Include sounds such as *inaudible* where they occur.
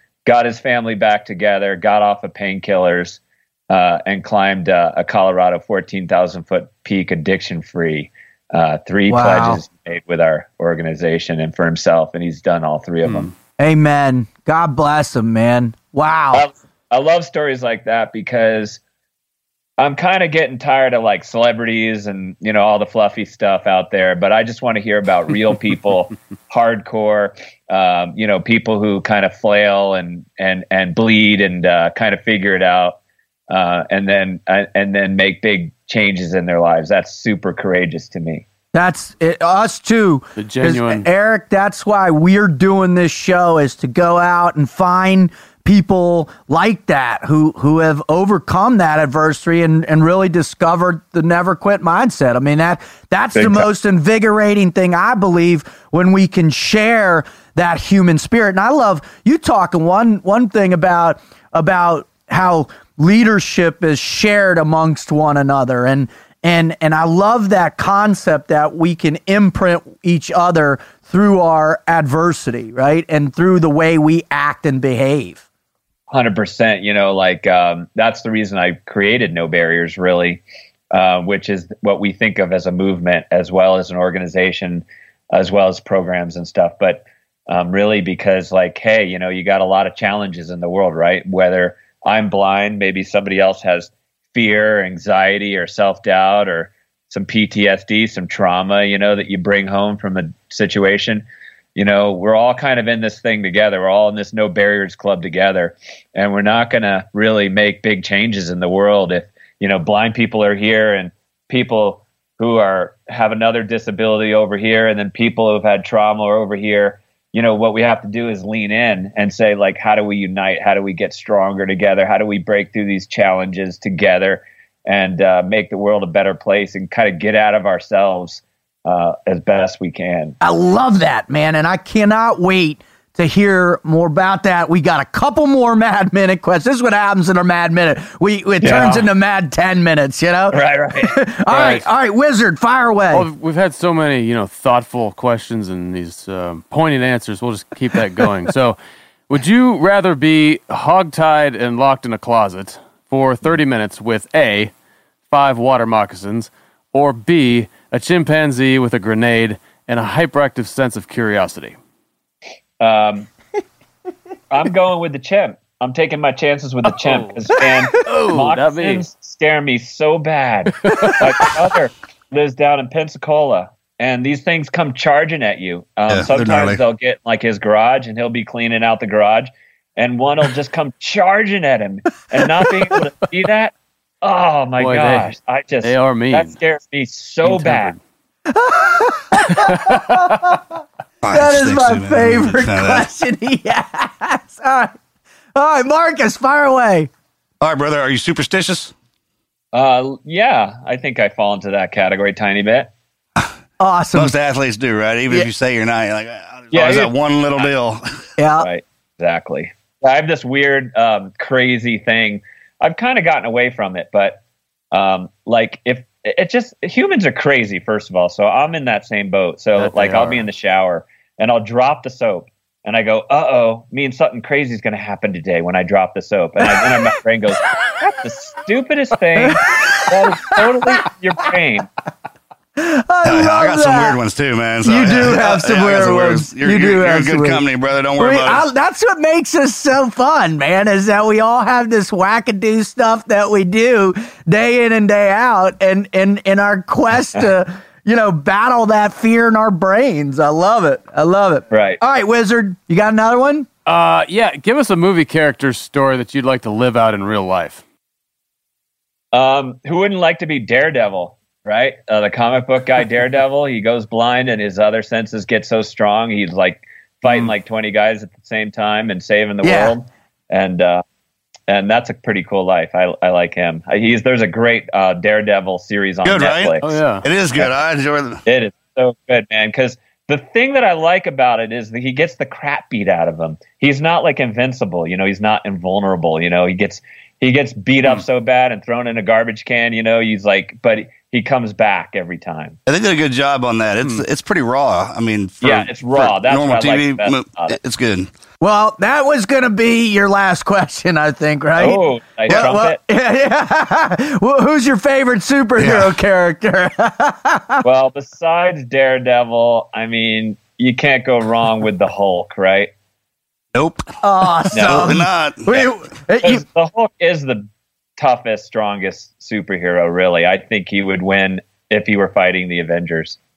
Got his family back together. Got off of painkillers. Uh, and climbed uh, a Colorado 14,000 foot peak addiction free. Uh, three Wow. pledges made with our organization and for himself, and he's done all three of them. Amen. God bless him, man. Wow. I, I love stories like that because I'm kind of getting tired of like celebrities and you know all the fluffy stuff out there. But I just want to hear about real people, *laughs* hardcore, um, you know, people who kind of flail and and and bleed and uh, kind of figure it out, uh, and then uh, and then make big changes in their lives. That's super courageous to me. That's it, us too. The 'Cause, genuine- Erik. That's why we're doing this show is to go out and find people like that who who have overcome that adversity and and really discovered the never quit mindset. I mean that that's Big the time. most invigorating thing I believe when we can share that human spirit. And I love you talking one one thing about about how leadership is shared amongst one another and and and I love that concept that we can imprint each other through our adversity, right? And through the way we act and behave. Hundred percent. You know, like um, that's the reason I created No Barriers, really, uh, which is what we think of as a movement, as well as an organization, as well as programs and stuff. But um, really, because like, hey, you know, you got a lot of challenges in the world, right? Whether I'm blind, maybe somebody else has fear, anxiety, or self doubt, or some PTSD, some trauma, you know, that you bring home from a situation you know, we're all kind of in this thing together. We're all in this no barriers club together. And we're not going to really make big changes in the world if, you know, blind people are here and people who are have another disability over here and then people who've had trauma are over here. You know, what we have to do is lean in and say like how do we unite? How do we get stronger together? How do we break through these challenges together and uh, make the world a better place and kind of get out of ourselves uh, as best we can. I love that, man, and I cannot wait to hear more about that. We got a couple more *laughs* Mad Minute questions. This is what happens in a Mad Minute. We it Yeah. turns into Mad Ten Minutes, you know. Right, right. *laughs* All right, all right, Wizard, fire away. Well, we've had so many, you know, thoughtful questions and these um, pointed answers. We'll just keep that going. *laughs* so, would you rather be hogtied and locked in a closet for 30 minutes with A, five water moccasins, or B, a chimpanzee with a grenade and a hyperactive sense of curiosity? Um, I'm going with the chimp. I'm taking my chances with the chimp because man, *laughs* that moccasins scare me so bad. *laughs* my brother lives down in Pensacola, and these things come charging at you. Um, Yeah, sometimes they'll get like his garage, and he'll be cleaning out the garage, and one will just come charging at him, and not being able to see that. Oh my Boy, they- gosh! I just they are mean. That scares me so bad. *laughs* that is my favorite question he *laughs* asked. All right, all right, Marcus, fire away. All right, brother. Are you superstitious? Uh, yeah, I think I fall into that category a tiny bit. *laughs* Awesome. Most athletes do, right? Even Yeah. if you say you're not, you're like, oh, Yeah, always yeah. that one little deal. Yeah. Right. Exactly. I have this weird, um, crazy thing. I've kind of gotten away from it, but um, like if it just humans are crazy, first of all. So I'm in that same boat. So That like I'll are. be in the shower and I'll drop the soap. And I go, uh oh, me and something crazy is going to happen today when I drop the soap. And, I, and my brain goes, that's the stupidest thing. That is totally your brain. I, I got some weird ones too, man. So, You do *laughs* have some I got weird ones. You're, You do you're, have you're some good weird- company, brother. Don't worry We- about I- it. that's what makes us so fun, man, is that we all have this wackadoo stuff that we do day in and day out and in, in our quest to, *laughs* you know, battle that fear in our brains. I love it. I love it. Right. All right, Wizard, you got another one? Uh, yeah, give us a movie character story that you'd like to live out in real life. Um, who wouldn't like to be Daredevil, right? Uh, the comic book guy *laughs* Daredevil. He goes blind and his other senses get so strong. He's like fighting like twenty guys at the same time and saving the Mm. Yeah. world. And uh, and that's a pretty cool life. I I like him. He's there's a great uh, Daredevil series on Good, right? Netflix. Oh yeah, It is good. I enjoy the. It is so good, man. Because the thing that I like about it is that he gets the crap beat out of him. He's not like invincible, you know. He's not invulnerable, you know. He gets he gets beat Hmm. up so bad and thrown in a garbage can, you know. He's like, but he comes back every time. They did a good job on that. It's it's pretty raw. I mean, for, Yeah, it's raw. for That's normal what I like TV. the best it. it's good. Well, that was going to be your last question, I think, right? Oh, I Well, well, *laughs* yeah, yeah. well, who's your favorite superhero Yeah. character? *laughs* well, besides Daredevil, I mean, you can't go wrong with the Hulk, right? Nope. awesome. Totally not. Wait, *laughs* uh, you- the Hulk is the toughest, strongest superhero. Really, I think he would win if he were fighting the Avengers.